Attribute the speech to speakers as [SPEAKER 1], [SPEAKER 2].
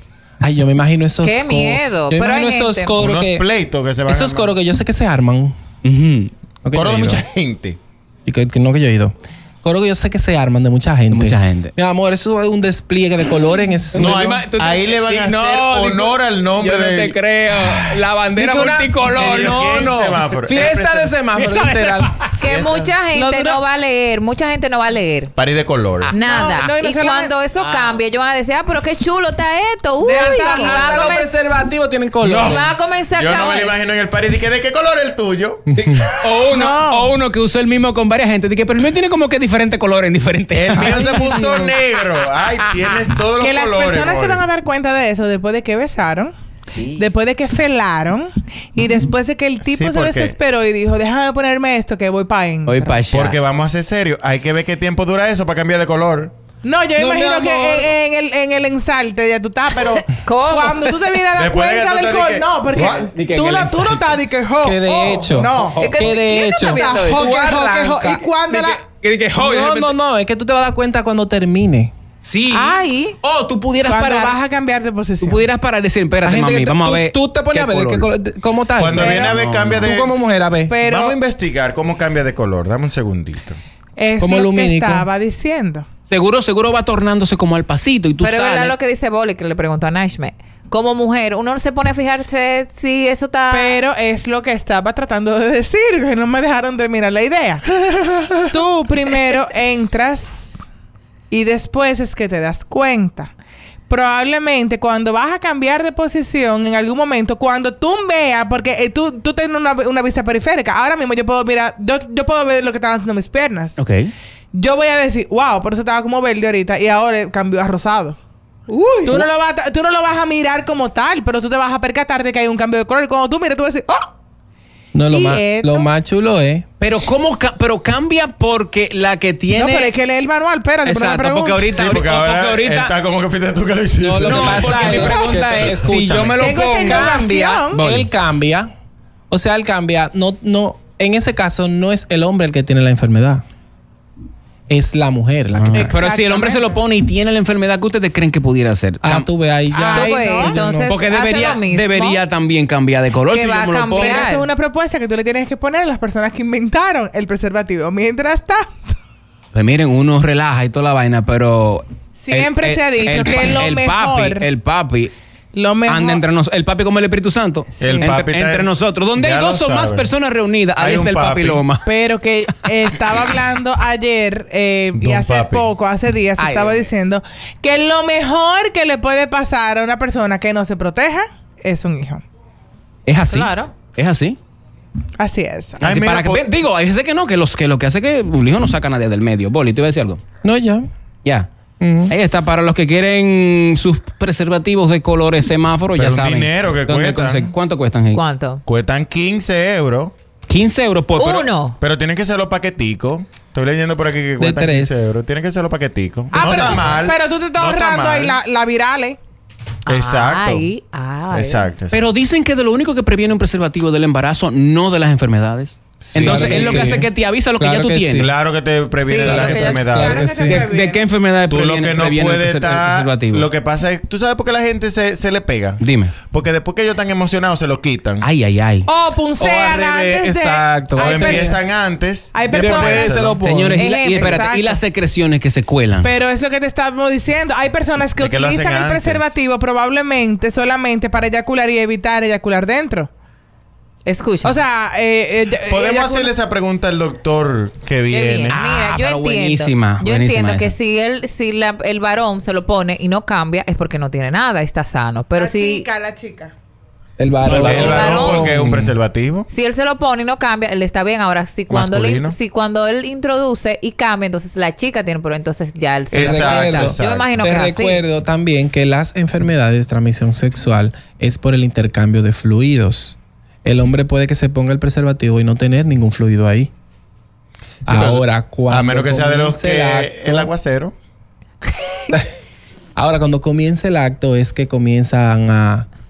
[SPEAKER 1] Ay, yo me imagino esos.
[SPEAKER 2] Qué
[SPEAKER 1] co-
[SPEAKER 2] miedo,
[SPEAKER 1] Yo
[SPEAKER 2] pero
[SPEAKER 1] imagino
[SPEAKER 2] hay
[SPEAKER 1] esos
[SPEAKER 2] gente.
[SPEAKER 1] coros
[SPEAKER 3] Unos
[SPEAKER 1] que.
[SPEAKER 3] pleitos que se van
[SPEAKER 1] Esos
[SPEAKER 3] a-
[SPEAKER 1] coros que yo sé que se arman.
[SPEAKER 4] Ujú.
[SPEAKER 1] No que
[SPEAKER 3] Coro de
[SPEAKER 1] yo he ido.
[SPEAKER 3] mucha gente.
[SPEAKER 1] Y que, que no que yo he ido. Coros que yo sé que se arman de mucha gente.
[SPEAKER 4] mucha gente.
[SPEAKER 1] Mi amor, eso es un despliegue de colores en ese
[SPEAKER 3] No,
[SPEAKER 1] suelo.
[SPEAKER 3] ahí,
[SPEAKER 1] Di-
[SPEAKER 3] ahí le van a
[SPEAKER 1] no,
[SPEAKER 3] hacer
[SPEAKER 1] di-
[SPEAKER 3] honor al nombre
[SPEAKER 4] Yo no
[SPEAKER 3] de.
[SPEAKER 4] te creo. La bandera
[SPEAKER 1] di que una-
[SPEAKER 4] multicolor.
[SPEAKER 3] Dios,
[SPEAKER 4] No,
[SPEAKER 3] ¿quién
[SPEAKER 4] no.
[SPEAKER 3] se va por-
[SPEAKER 1] Fiesta de semáforo, literal.
[SPEAKER 2] Que mucha gente no va a leer, mucha gente no va a leer.
[SPEAKER 3] París de color.
[SPEAKER 2] Nada.
[SPEAKER 1] No, no, y no
[SPEAKER 2] y
[SPEAKER 1] solamente-
[SPEAKER 2] cuando eso cambie, ellos van a decir, ah, pero qué chulo está esto.
[SPEAKER 1] De
[SPEAKER 2] Uy, y va
[SPEAKER 1] hasta
[SPEAKER 2] a
[SPEAKER 1] los
[SPEAKER 2] comenzar.
[SPEAKER 1] preservativos tienen color.
[SPEAKER 2] Y va a comenzar
[SPEAKER 3] Yo no
[SPEAKER 2] cabrón.
[SPEAKER 3] me lo imagino en el París. Dije, ¿de qué color el tuyo?
[SPEAKER 4] O uno, o uno que usó el mismo con varias gente. Dije, pero el mío tiene como que diferente color en diferentes.
[SPEAKER 3] El mío se puso negro. Ay, tienes todos los
[SPEAKER 5] Que las
[SPEAKER 3] colores.
[SPEAKER 5] personas se
[SPEAKER 3] boy.
[SPEAKER 5] van a dar cuenta de eso después de que besaron. Después de que felaron y después de que el tipo
[SPEAKER 3] Sí,
[SPEAKER 5] se
[SPEAKER 3] ¿por qué?
[SPEAKER 5] desesperó y dijo, déjame ponerme esto que voy para adentro.
[SPEAKER 4] Hoy pa' allá.
[SPEAKER 3] Porque vamos a ser serios. Hay que ver qué tiempo dura eso para cambiar de color.
[SPEAKER 5] No, yo
[SPEAKER 1] No, mi
[SPEAKER 5] imagino
[SPEAKER 1] amor.
[SPEAKER 5] que en, en el, en el ensalte ya tú estás, pero
[SPEAKER 2] ¿Cómo?
[SPEAKER 5] cuando tú te vienes a dar
[SPEAKER 3] Después de que
[SPEAKER 5] cuenta
[SPEAKER 3] tú
[SPEAKER 5] del
[SPEAKER 3] te
[SPEAKER 5] col,
[SPEAKER 3] dije,
[SPEAKER 5] no, porque
[SPEAKER 3] "What?"
[SPEAKER 4] Dije, en
[SPEAKER 5] tú,
[SPEAKER 4] el
[SPEAKER 5] no, tú no
[SPEAKER 4] ensalte.
[SPEAKER 5] estás de que jo,
[SPEAKER 1] Que de
[SPEAKER 5] oh,
[SPEAKER 1] hecho.
[SPEAKER 5] No.
[SPEAKER 2] Es que-
[SPEAKER 1] que de
[SPEAKER 2] ¿quién está
[SPEAKER 1] hecho.
[SPEAKER 2] viendo
[SPEAKER 1] Tú
[SPEAKER 2] eso?
[SPEAKER 5] Jo, jo, jo, que jo.
[SPEAKER 1] arrancas.
[SPEAKER 5] Y cuando la...
[SPEAKER 4] Que dije, "Joder, de
[SPEAKER 1] No,
[SPEAKER 4] repente-
[SPEAKER 1] no, no. Es que tú te vas a dar cuenta cuando termine. Ah.
[SPEAKER 4] Sí.
[SPEAKER 2] Ay.
[SPEAKER 1] Oh,
[SPEAKER 4] O tú pudieras
[SPEAKER 5] Cuando
[SPEAKER 4] parar.
[SPEAKER 5] vas a cambiar de
[SPEAKER 4] Tú
[SPEAKER 5] posición.
[SPEAKER 4] pudieras parar y decir,
[SPEAKER 1] La
[SPEAKER 4] espérate, mami,
[SPEAKER 1] que tú-
[SPEAKER 4] vamos a
[SPEAKER 1] tú-
[SPEAKER 4] ver.
[SPEAKER 1] Tú te pones a ver de qué color- de- cómo está
[SPEAKER 3] Cuando
[SPEAKER 1] eso.
[SPEAKER 3] viene a ver,
[SPEAKER 4] no,
[SPEAKER 3] cambia
[SPEAKER 1] Ah, Tú
[SPEAKER 3] de.
[SPEAKER 5] Pues
[SPEAKER 1] como mujer a ver.
[SPEAKER 5] Pero
[SPEAKER 3] Vamos a investigar cómo cambia de color. Dame un segundito.
[SPEAKER 5] Es
[SPEAKER 1] Como
[SPEAKER 5] lo que
[SPEAKER 1] lumínico.
[SPEAKER 5] estaba diciendo.
[SPEAKER 4] Seguro, seguro va tornándose como al pasito y tú
[SPEAKER 2] Pero es verdad
[SPEAKER 4] sales.
[SPEAKER 2] lo que dice Boli, que le preguntó a Nashme. Como mujer, uno no se pone a fijarse si eso está.
[SPEAKER 5] Pero es lo que estaba tratando de decir, que no me dejaron terminar la idea. Tú primero entras y después es que te das cuenta. Probablemente cuando vas a cambiar de posición en algún momento, cuando tú veas, porque eh, tú, tú tienes una, una vista periférica, ahora mismo yo puedo mirar, yo, yo puedo ver lo que están haciendo mis piernas.
[SPEAKER 4] Ok.
[SPEAKER 5] Yo voy a decir, wow, por eso estaba como verde ahorita y ahora eh, cambió a rosado. Tú no, lo vas, a- tú no lo vas a mirar como tal, pero tú te vas a percatar de que hay un cambio de color. Y cuando tú miras, tú vas a decir, ¡oh!
[SPEAKER 1] No, lo
[SPEAKER 5] ¿Y
[SPEAKER 1] más,
[SPEAKER 5] esto?
[SPEAKER 1] lo más chulo es.
[SPEAKER 4] Pero cómo ca- pero cambia porque la que tiene
[SPEAKER 5] No, pero hay que leer el manual, espérate, pero no me
[SPEAKER 4] Exacto, porque
[SPEAKER 5] preguntes.
[SPEAKER 4] ahorita,
[SPEAKER 3] Sí, porque
[SPEAKER 4] ahorita-
[SPEAKER 3] ahora
[SPEAKER 4] porque ahorita-
[SPEAKER 3] está como que fuiste tú que lo hiciste.
[SPEAKER 1] No, lo que
[SPEAKER 4] No,
[SPEAKER 1] pasa
[SPEAKER 4] porque mi
[SPEAKER 1] es
[SPEAKER 4] pregunta
[SPEAKER 1] que-
[SPEAKER 4] es,
[SPEAKER 1] si yo me lo
[SPEAKER 5] Tengo
[SPEAKER 1] pongo,
[SPEAKER 5] esta
[SPEAKER 1] cambia,
[SPEAKER 5] innovación.
[SPEAKER 1] él cambia. O sea, él cambia. No, no, en ese caso no es el hombre el que tiene la enfermedad. Es la mujer la
[SPEAKER 4] Eh,
[SPEAKER 1] que cambia.
[SPEAKER 4] Pero si el hombre se lo pone y tiene la enfermedad que ustedes creen que pudiera ser.
[SPEAKER 1] Ah,
[SPEAKER 4] Cam-
[SPEAKER 1] tú ve ahí ya.
[SPEAKER 2] Tú,
[SPEAKER 5] Ay,
[SPEAKER 2] pues,
[SPEAKER 5] no, yo no.
[SPEAKER 2] entonces
[SPEAKER 4] porque
[SPEAKER 2] hace
[SPEAKER 4] debería,
[SPEAKER 2] lo mismo.
[SPEAKER 4] debería también cambiar de color.
[SPEAKER 2] Que
[SPEAKER 4] si yo
[SPEAKER 2] va a
[SPEAKER 4] me lo pongo.
[SPEAKER 2] cambiar.
[SPEAKER 5] Pero eso es una propuesta que tú le tienes que poner a las personas que inventaron el preservativo. Mientras tanto,
[SPEAKER 4] Pues miren, uno relaja y toda la vaina, pero.
[SPEAKER 5] Siempre se ha dicho que
[SPEAKER 4] pa-
[SPEAKER 5] lo
[SPEAKER 4] el
[SPEAKER 5] mejor-
[SPEAKER 4] Papi, el papi.
[SPEAKER 5] lo mejor.
[SPEAKER 4] Anda entre nosotros. El papi como el Espíritu Santo.
[SPEAKER 3] El
[SPEAKER 4] entre,
[SPEAKER 3] papi está-
[SPEAKER 4] entre nosotros. Donde
[SPEAKER 3] ya
[SPEAKER 4] hay
[SPEAKER 3] lo
[SPEAKER 4] dos o más
[SPEAKER 3] saben.
[SPEAKER 4] personas reunidas, ahí
[SPEAKER 3] Hay
[SPEAKER 4] está
[SPEAKER 3] un
[SPEAKER 4] el
[SPEAKER 3] papi.
[SPEAKER 4] papiloma.
[SPEAKER 5] Pero que estaba hablando ayer eh, y
[SPEAKER 3] Don
[SPEAKER 5] hace
[SPEAKER 3] Papi.
[SPEAKER 5] poco, hace días,
[SPEAKER 2] Ay,
[SPEAKER 5] estaba
[SPEAKER 2] Dios mío.
[SPEAKER 5] diciendo que lo mejor que le puede pasar a una persona que no se proteja es un hijo.
[SPEAKER 4] Es así.
[SPEAKER 2] Claro.
[SPEAKER 4] Es así.
[SPEAKER 5] Así es.
[SPEAKER 3] Ay,
[SPEAKER 4] Así
[SPEAKER 3] mira, pues,
[SPEAKER 4] para que-
[SPEAKER 3] po-
[SPEAKER 4] ve- digo, hay gente que no, que, los, que lo que hace que un hijo no saca a nadie del medio. Boli, te iba a decir algo.
[SPEAKER 1] No, ya.
[SPEAKER 4] Ya.
[SPEAKER 1] Ujú.
[SPEAKER 4] Ahí está, para los que quieren sus preservativos de colores semáforos,
[SPEAKER 3] Pero
[SPEAKER 4] ya
[SPEAKER 3] un
[SPEAKER 4] saben.
[SPEAKER 3] dinero que
[SPEAKER 4] dónde
[SPEAKER 3] cuestan.
[SPEAKER 4] conse- ¿Cuánto cuestan? Henry?
[SPEAKER 2] ¿Cuánto?
[SPEAKER 3] Cuestan 15 euros.
[SPEAKER 4] 15 euros por... pero-
[SPEAKER 2] Uno.
[SPEAKER 3] Pero tienen que ser los paqueticos. Estoy leyendo por aquí que cuestan
[SPEAKER 1] tres.
[SPEAKER 3] 15 euros. Tienen que ser los paqueticos.
[SPEAKER 5] Ah,
[SPEAKER 3] no
[SPEAKER 5] pero,
[SPEAKER 3] está
[SPEAKER 5] tú,
[SPEAKER 3] mal.
[SPEAKER 5] pero tú te estás
[SPEAKER 3] no está
[SPEAKER 5] ahorrando
[SPEAKER 3] mal.
[SPEAKER 5] ahí la, la viral, ¿eh?
[SPEAKER 3] Exacto.
[SPEAKER 2] Ay, ay.
[SPEAKER 3] Exacto.
[SPEAKER 4] Pero dicen que de lo único que previene un preservativo del embarazo, no de las enfermedades.
[SPEAKER 3] Sí,
[SPEAKER 4] Entonces,
[SPEAKER 1] claro que
[SPEAKER 4] es lo que
[SPEAKER 1] sí.
[SPEAKER 4] hace que te avisa lo que ya
[SPEAKER 1] Claro
[SPEAKER 4] tú
[SPEAKER 1] que sí.
[SPEAKER 4] tienes.
[SPEAKER 3] Claro que te previene
[SPEAKER 2] Sí,
[SPEAKER 3] las
[SPEAKER 2] lo que yo-
[SPEAKER 3] enfermedades.
[SPEAKER 1] Claro que sí.
[SPEAKER 4] ¿De, de qué enfermedades
[SPEAKER 3] Tú lo
[SPEAKER 4] previene,
[SPEAKER 3] que no
[SPEAKER 4] previene el
[SPEAKER 3] puede
[SPEAKER 4] preser-
[SPEAKER 3] estar.
[SPEAKER 4] preservativo?
[SPEAKER 3] Lo que pasa es. ¿Tú sabes por qué la gente se, se le pega?
[SPEAKER 4] Dime.
[SPEAKER 3] Porque después que ellos están emocionados, se los quitan.
[SPEAKER 4] Ay, ay, ay.
[SPEAKER 1] Oh,
[SPEAKER 5] O
[SPEAKER 1] O
[SPEAKER 5] puncean
[SPEAKER 1] al revés,
[SPEAKER 5] Oh, antes de...
[SPEAKER 1] exacto.
[SPEAKER 3] o
[SPEAKER 5] Ay, pero-
[SPEAKER 3] empiezan antes.
[SPEAKER 5] Hay
[SPEAKER 3] de
[SPEAKER 5] personas-
[SPEAKER 3] ponérselo.
[SPEAKER 5] Se lo
[SPEAKER 4] Señores, y, la- y
[SPEAKER 2] Ejemplo.
[SPEAKER 4] espérate, y
[SPEAKER 5] Exacto.
[SPEAKER 4] las secreciones que se cuelan.
[SPEAKER 5] Pero es lo que te estamos diciendo. Hay personas que,
[SPEAKER 3] De que lo hacen
[SPEAKER 5] utilizan el
[SPEAKER 3] antes.
[SPEAKER 5] preservativo probablemente solamente para eyacular y evitar eyacular dentro.
[SPEAKER 2] Escucha.
[SPEAKER 5] O sea, eh, eh, ya-
[SPEAKER 3] Podemos
[SPEAKER 5] eyacula-
[SPEAKER 3] hacerle esa pregunta al doctor que
[SPEAKER 2] Qué
[SPEAKER 3] viene.
[SPEAKER 2] bien. Mira,
[SPEAKER 4] Ah,
[SPEAKER 2] yo
[SPEAKER 4] pero
[SPEAKER 2] entiendo.
[SPEAKER 4] buenísima,
[SPEAKER 2] yo
[SPEAKER 4] buenísima
[SPEAKER 2] entiendo que
[SPEAKER 4] esa.
[SPEAKER 2] si el, si la- el varón se lo pone y no cambia, es porque no tiene nada, está sano.
[SPEAKER 1] Ah,
[SPEAKER 2] Pero
[SPEAKER 5] la
[SPEAKER 2] si,
[SPEAKER 5] chica, la chica.
[SPEAKER 1] El varón.
[SPEAKER 3] El
[SPEAKER 2] El
[SPEAKER 3] varón
[SPEAKER 2] varón.
[SPEAKER 3] porque es un preservativo.
[SPEAKER 2] si él se lo pone y no cambia, él está bien. Ahora, si cuando, él,
[SPEAKER 3] Masculino.
[SPEAKER 2] si cuando él introduce y cambia, entonces la chica tiene, pero entonces ya él se da
[SPEAKER 3] Exacto,
[SPEAKER 2] cuenta. Yo me
[SPEAKER 3] exacto.
[SPEAKER 2] imagino
[SPEAKER 1] Te
[SPEAKER 2] que es así.
[SPEAKER 1] recuerdo también que las enfermedades de transmisión sexual es por el intercambio de fluidos. El hombre puede que se ponga el preservativo y no tener ningún fluido ahí. ahora, cuando
[SPEAKER 3] A menos que sea de los
[SPEAKER 1] comience
[SPEAKER 3] que.
[SPEAKER 1] el acto-
[SPEAKER 3] El aguacero.
[SPEAKER 1] Ahora, cuando comienza el acto es que comienzan a